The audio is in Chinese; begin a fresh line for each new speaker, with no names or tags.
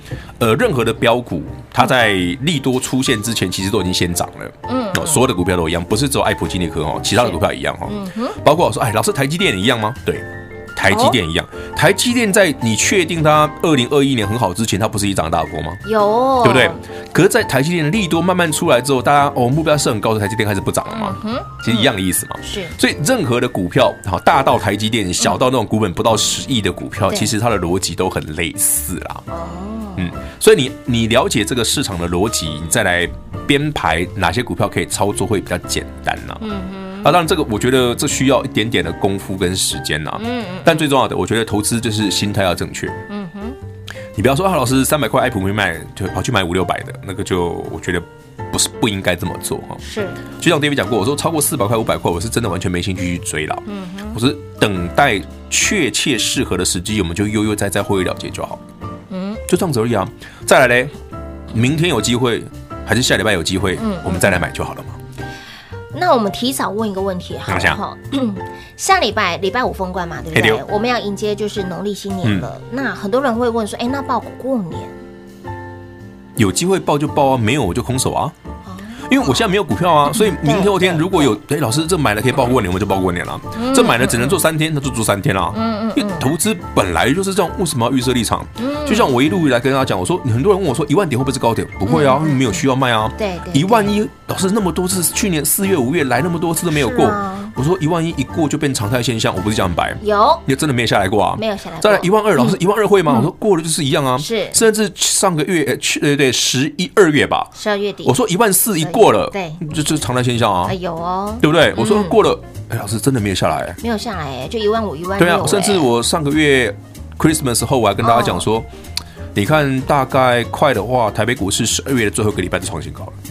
呃，任何的标股，它在利多出现之前，其实都已经先涨了。嗯、哦，所有的股票都一样，不是只有爱普金利科哦，其他的股票也一样哦。
嗯
包括我说，哎，老师，台积电也一样吗？对。台积电一样，台积电在你确定它二零二一年很好之前，它不是一涨大波吗？
有，
对不对？可是，在台积电的利多慢慢出来之后，大家哦目标是很高的，台积电开始不涨了嘛，其实一样的意思嘛。
是
所以任何的股票，好大到台积电，小到那种股本不到十亿的股票，
对
其实它的逻辑都很类似啦。嗯，所以你你了解这个市场的逻辑，你再来编排哪些股票可以操作会比较简单呐、嗯啊，当然这个我觉得这需要一点点的功夫跟时间呐、嗯但最重要的，我觉得投资就是心态要正确。嗯哼。你不要说啊，老师三百块 Apple 没卖，就跑去买五六百的那个，就我觉得不是不应该这么做哈。
是
就像 David 讲过，我说超过四百块、五百块，我是真的完全没兴趣去追了。嗯，我是等待确切适合的时机，我们就悠悠哉哉会了结就好。嗯，就这样子而已啊。再来嘞，明天有机会还是下礼拜有机会，我们再来买就好了嘛。
那我们提早问一个问题，好
哪
不
项
好？ 下礼拜礼拜五封关嘛，对不对
哎？对
我们要迎接就是农历新年了。
嗯
那很多人会问说，哎，那报股过年
有机会报就报啊，没有我就空手啊。因为我现在没有股票
哦
啊，所以明天后天如果有，哎，老师这买了可以报过年，我们就报过年了。
嗯
这买了只能做三天，那就做三天啦。因为投资本来就是这样，为什么要预设立场？
嗯
就像我一路以来跟大家讲，我说很多人问我说一万点会不会是高点？不会啊，因为没有需要卖啊。
嗯对对对
一万一，老师那么多次，去年四月、五月来那么多次都没有
是
过
啊。
我说一万一一过就变常态现象，我不是讲很白。
有
也真的没有下来过啊，
没有下来过
再来一万二，老师一万二会吗？我说过了就是一样啊，
嗯是
甚至上个月，呃去对对，十一二月吧，
十二月底，
我说一万四一过了，
对，
这这常态现象啊
哎，有哦，
对不对？我说过了，哎，老师真的没有下来，
没有下来哎，就一万五一万
对啊
六，
甚至
哎
我上个月 Christmas 后，我还跟大家讲说，你看大概快的话，台北股市十二月的最后一个礼拜就创新高了，